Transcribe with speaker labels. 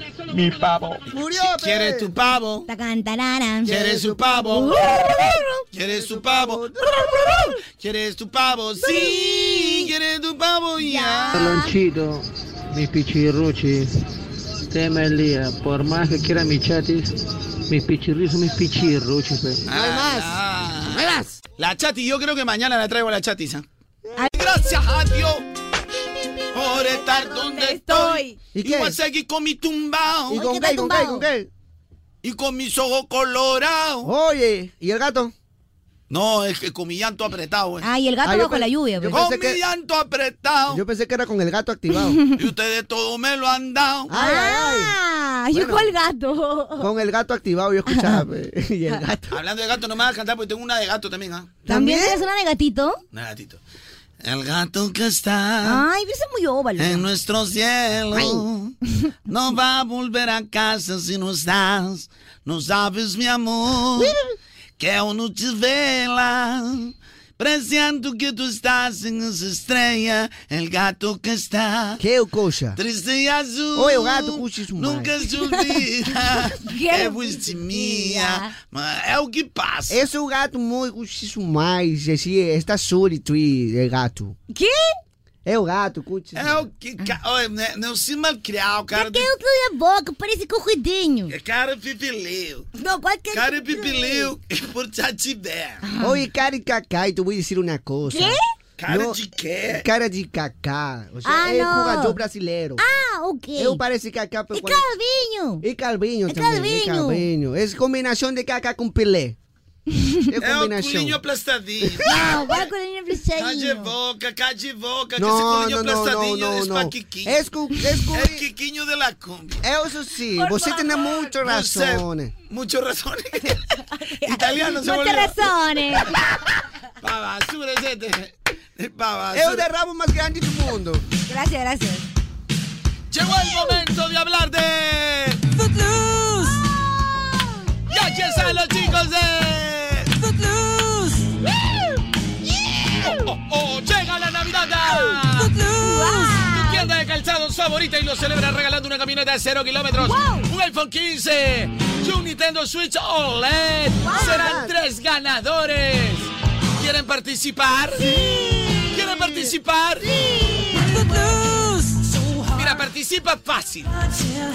Speaker 1: mi pavo.
Speaker 2: Murió, ¿Quieres tu pavo? ¿Quieres su pavo? ¿Quieres su pavo? ¿Quieres tu pavo? Sí, ¿quieres tu pavo? Ya.
Speaker 3: Carlonchito, mi pichirruchi, tema el día. Por más que quiera mis chatis, mis pichirris son mis pichirruchis. pe.
Speaker 2: Ah. más. No hay más. La chatis, yo creo que mañana la traigo a la chatis. ¿ah? Gracias a Dios por estar donde estoy. Y, voy a seguir con mi tumbao.
Speaker 4: ¿Y con qué, con qué, con qué?
Speaker 2: Y con mis ojos colorados.
Speaker 4: Oye, ¿y el gato?
Speaker 2: No, es que con mi llanto apretado. güey.
Speaker 5: Ah, y el gato bajo la lluvia,
Speaker 4: Yo
Speaker 5: pues.
Speaker 4: pensé
Speaker 5: Con
Speaker 4: que...
Speaker 5: mi
Speaker 2: llanto apretado.
Speaker 4: Yo pensé que era con el gato activado.
Speaker 2: Y ustedes todos me lo han dado.
Speaker 4: Ay, ay,
Speaker 5: Ah,
Speaker 4: yo con el
Speaker 5: gato.
Speaker 4: Con el gato activado, yo escuchaba. pe, y el gato.
Speaker 2: Hablando de gato, no me vas a cantar porque tengo una de gato también, ¿ah?
Speaker 5: ¿También tienes una de gatito?
Speaker 2: Una de gatito. El gato que está
Speaker 5: Ay, pero ese es muy óvalo.
Speaker 2: en nuestro cielo no va a volver a casa si no estás. No sabes, mi amor, que aún no te vela. Presiento que tú estás en esa estrella, el gato que está
Speaker 4: ¿Qué cosa?
Speaker 2: triste y azul.
Speaker 4: Oye, o gato, cuchi su madre.
Speaker 2: Nunca se olvida que fuiste
Speaker 5: Ah.
Speaker 2: mía. É o que passa.
Speaker 4: Esse é o gato muito isso mais, esse está solito e é gato.
Speaker 5: Que?
Speaker 4: É o gato, curte.
Speaker 2: É o que. ca- Olha, né, não se malcriar, o cara.
Speaker 5: Aquele que é boca, parece corridinho.
Speaker 2: É cara pipileu.
Speaker 5: Não, quase que. é
Speaker 2: Cara pipileu por chatibé.
Speaker 4: Oi, cara de cacá, então vou dizer uma coisa.
Speaker 2: Quê? Cara
Speaker 4: Não-
Speaker 2: de quê?
Speaker 4: Cara de cacá. Você
Speaker 5: Ah,
Speaker 4: é
Speaker 5: não.
Speaker 4: jogador brasileiro.
Speaker 5: Ah, ok.
Speaker 4: Eu pareço cacá.
Speaker 5: E calvinho.
Speaker 4: E Calvinho
Speaker 5: É
Speaker 4: também.
Speaker 5: Calvinho.
Speaker 4: E Calvinho. Essa combinação de cacá com Pelé. Qué
Speaker 2: É o coelhinho
Speaker 4: combinação.
Speaker 2: aplastadinho.
Speaker 5: Não, vai com o coelhinho
Speaker 2: aplastadinho. Cá de boca, cá de boca, que esse
Speaker 4: Não,
Speaker 2: coelhinho
Speaker 4: não, não, não,
Speaker 2: aplastadinho
Speaker 4: não,
Speaker 2: é
Speaker 4: não.
Speaker 2: pra Quiquinho.
Speaker 4: Es cu- es cu-
Speaker 2: É Quiquinho de la cumbia.
Speaker 4: Eso sí, você tem muitas razões.
Speaker 2: Muchos razones. Italiano se
Speaker 5: Muchas
Speaker 2: volvió.
Speaker 5: razones. eh.
Speaker 2: Pa' basura, gente. Pa' basura.
Speaker 4: É o derramo mais grande do mundo.
Speaker 5: Gracias, gracias.
Speaker 2: Llegó el momento de hablar de. Footloose. Ya que están los chicos de. Footloose. Oh, oh, llega la Navidad. Tu tienda de calzados favorita y lo celebra regalando una camioneta de 0 kilómetros, un iPhone 15 y un Nintendo Switch OLED. Serán tres ganadores. ¿Quieren participar? Sí. ¿Quieren participar? Sí. Mira, participa fácil.